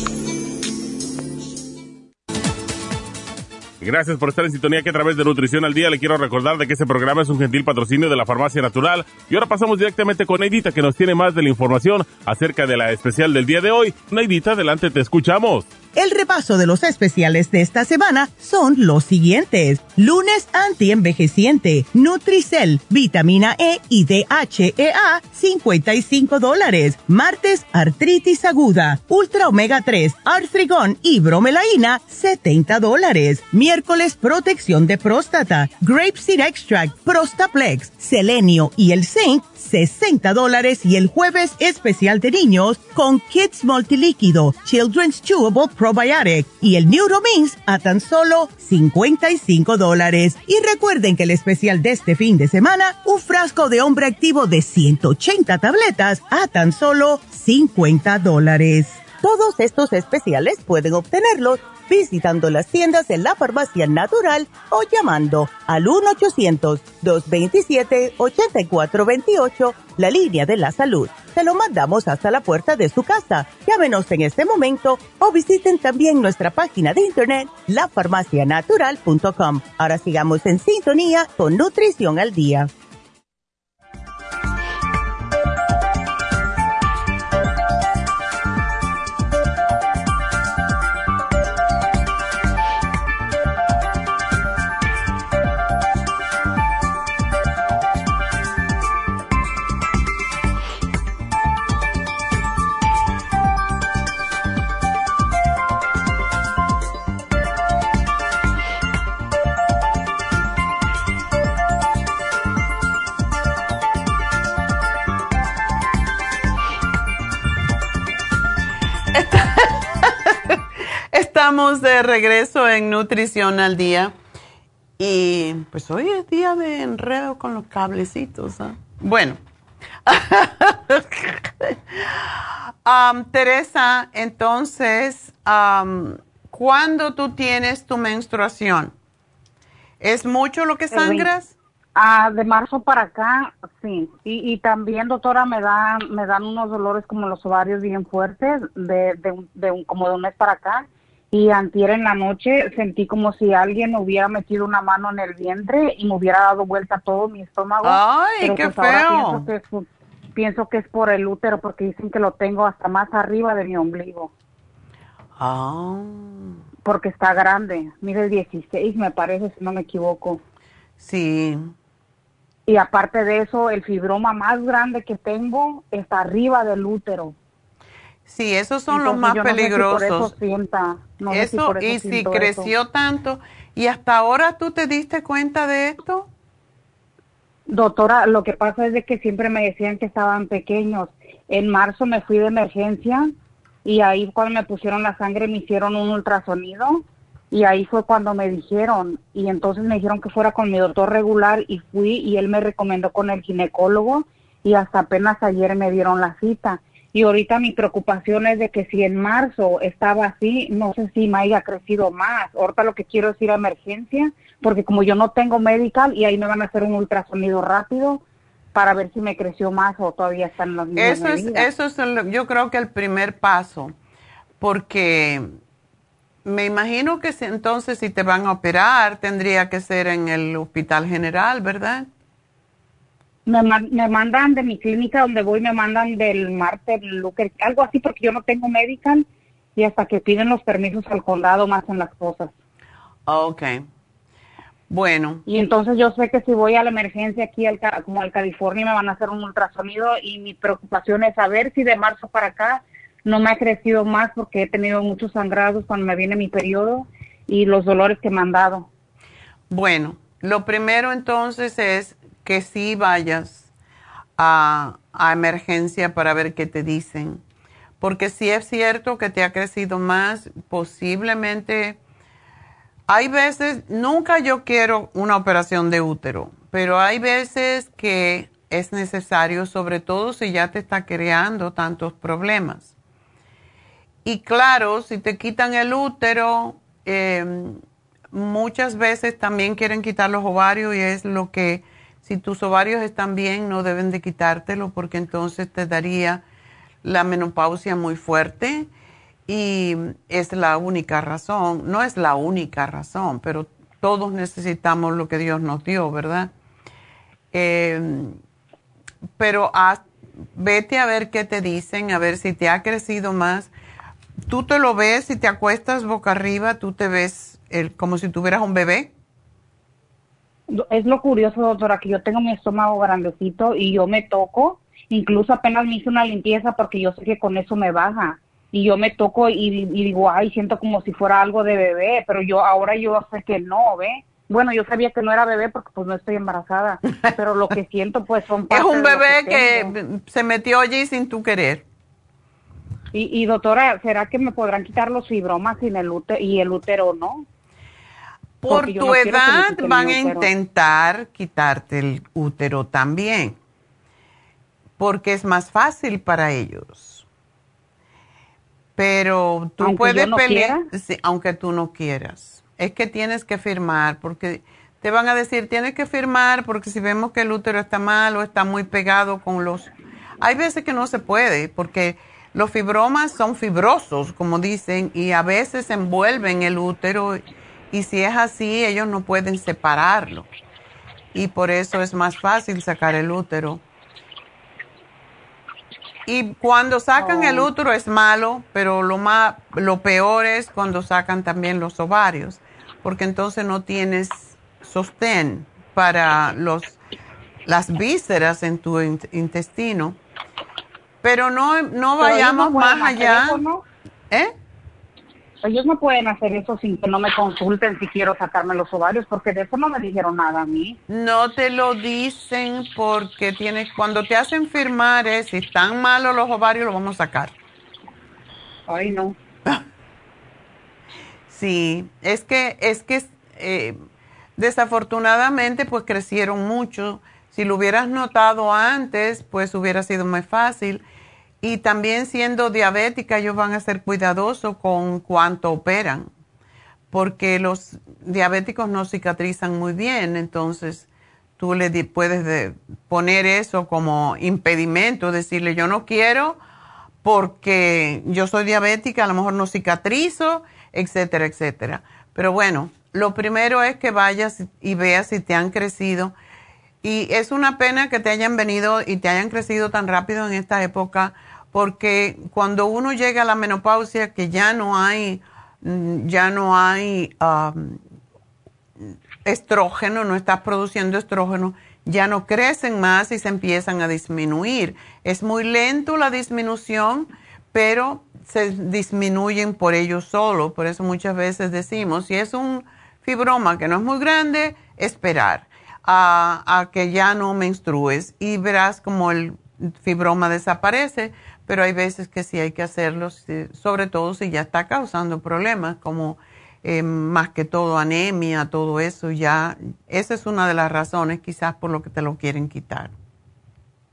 Gracias por estar en sintonía que a través de Nutrición al Día le quiero recordar de que este programa es un gentil patrocinio de la Farmacia Natural. Y ahora pasamos directamente con Neidita que nos tiene más de la información acerca de la especial del día de hoy. Neidita, adelante, te escuchamos. El repaso de los especiales de esta semana son los siguientes. Lunes anti-envejeciente, Nutricel, vitamina E y DHEA, 55 dólares. Martes, artritis aguda, Ultra Omega 3, Artrigón y bromelaína, 70 dólares. Miércoles, protección de próstata, Grape Seed Extract, Prostaplex, Selenio y el Zinc, 60 dólares. Y el jueves, especial de niños con Kids Multilíquido, Children's Chewable Probiotic y el Neuromins a tan solo 55 dólares. Y recuerden que el especial de este fin de semana, un frasco de hombre activo de 180 tabletas a tan solo 50 dólares. Todos estos especiales pueden obtenerlos visitando las tiendas de la farmacia natural o llamando al 1-800-227-8428, la línea de la salud. Se lo mandamos hasta la puerta de su casa. Llámenos en este momento o visiten también nuestra página de internet, lafarmacianatural.com. Ahora sigamos en sintonía con Nutrición al Día. Estamos de regreso en Nutrición al Día. Y pues hoy es día de enredo con los cablecitos. ¿ah? Bueno. Teresa, entonces, ¿cuándo tú tienes tu menstruación? ¿Es mucho lo que sangras? Ah, de marzo para acá, sí. Y, y también, doctora, me dan, me dan unos dolores como los ovarios bien fuertes, de, de, de como de un mes para acá. Y antier en la noche sentí como si alguien hubiera metido una mano en el vientre y me hubiera dado vuelta todo mi estómago. ¡Ay, qué pues feo! Pienso que, es, pienso que es por el útero, porque dicen que lo tengo hasta más arriba de mi ombligo. Ah. Porque está grande. Mire, 16 me parece, si no me equivoco. Sí. Y aparte de eso, el fibroma más grande que tengo está arriba del útero. Sí, esos son los más peligrosos. eso, y si creció tanto, ¿y hasta ahora tú te diste cuenta de esto? Doctora, lo que pasa es de que siempre me decían que estaban pequeños. En marzo me fui de emergencia y ahí cuando me pusieron la sangre me hicieron un ultrasonido y ahí fue cuando me dijeron, y entonces me dijeron que fuera con mi doctor regular y fui y él me recomendó con el ginecólogo y hasta apenas ayer me dieron la cita. Y ahorita mi preocupación es de que si en marzo estaba así, no sé si me haya crecido más. Ahorita lo que quiero es ir a emergencia, porque como yo no tengo medical y ahí me van a hacer un ultrasonido rápido para ver si me creció más o todavía están los mismos. Eso es, eso es yo creo que el primer paso, porque me imagino que si, entonces si te van a operar tendría que ser en el hospital general, ¿verdad? Me, me mandan de mi clínica donde voy, me mandan del Martin Luther, algo así porque yo no tengo medical y hasta que piden los permisos al condado más en las cosas. Ok. Bueno. Y entonces yo sé que si voy a la emergencia aquí al, como al California me van a hacer un ultrasonido y mi preocupación es saber si de marzo para acá no me ha crecido más porque he tenido muchos sangrados cuando me viene mi periodo y los dolores que me han dado. Bueno, lo primero entonces es que sí vayas a, a emergencia para ver qué te dicen. Porque si es cierto que te ha crecido más, posiblemente... Hay veces, nunca yo quiero una operación de útero, pero hay veces que es necesario, sobre todo si ya te está creando tantos problemas. Y claro, si te quitan el útero, em, muchas veces también quieren quitar los ovarios y es lo que, si tus ovarios están bien, no deben de quitártelo porque entonces te daría la menopausia muy fuerte y es la única razón, no es la única razón, pero todos necesitamos lo que Dios nos dio, ¿verdad? Em, pero vete a ver qué te dicen, a ver si te ha crecido más tú te lo ves y te acuestas boca arriba, tú te ves como si tuvieras un bebé. Es lo curioso, doctora, que yo tengo mi estómago grandecito y yo me toco, incluso apenas me hice una limpieza porque yo sé que con eso me baja. Y yo me toco y, digo, ay, siento como si fuera algo de bebé, pero yo ahora yo sé que no, ¿ve? Bueno, yo sabía que no era bebé porque pues no estoy embarazada, pero lo que siento pues son... Es un bebé que se metió allí sin tu querer. Y, doctora, ¿será que me podrán quitar los fibromas sin el útero, y el útero no? Por tu edad van a intentar quitarte el útero también, porque es más fácil para ellos. Pero tú puedes pelear, aunque tú no quieras. Es que tienes que firmar, porque te van a decir, tienes que firmar, porque si vemos que el útero está mal o está muy pegado con los... Hay veces que no se puede, porque los fibromas son fibrosos, como dicen, y a veces envuelven el útero y si es así, ellos no pueden separarlo. Y por eso es más fácil sacar el útero. Y cuando sacan el oh. útero es malo, pero lo, más, lo peor es cuando sacan también los ovarios, porque entonces no tienes sostén para los, las vísceras en tu intestino pero no, no vayamos más allá. ¿Eh? Ellos no pueden hacer eso sin que no me consulten si quiero sacarme los ovarios, porque de eso no me dijeron nada a mí. No te lo dicen porque tienes, cuando te hacen firmar es, si están malos los ovarios, los vamos a sacar. Ay, no. Sí, es que, es que eh, desafortunadamente pues crecieron mucho. Si lo hubieras notado antes, pues hubiera sido más fácil. Y también siendo diabética, ellos van a ser cuidadosos con cuánto operan, porque los diabéticos no cicatrizan muy bien, entonces tú le puedes poner eso como impedimento, decirle yo no quiero porque yo soy diabética, a lo mejor no cicatrizo, etcétera, etcétera. Pero bueno, lo primero es que vayas y veas si te han crecido. Y es una pena que te hayan venido y te hayan crecido tan rápido en esta época, porque cuando uno llega a la menopausia, que ya no hay, mm, ya no hay um, estrógeno, no estás produciendo estrógeno, ya no crecen más y se empiezan a disminuir. Es muy lento la disminución, pero se disminuyen por ellos solo. Por eso muchas veces decimos, si es un fibroma que no es muy grande, esperar a, a que ya no menstrues y verás como el fibroma desaparece, pero hay veces que sí hay que hacerlo, sobre todo si ya está causando problemas como eh, más que todo anemia, todo eso, ya, esa es una de las razones quizás por lo que te lo quieren quitar.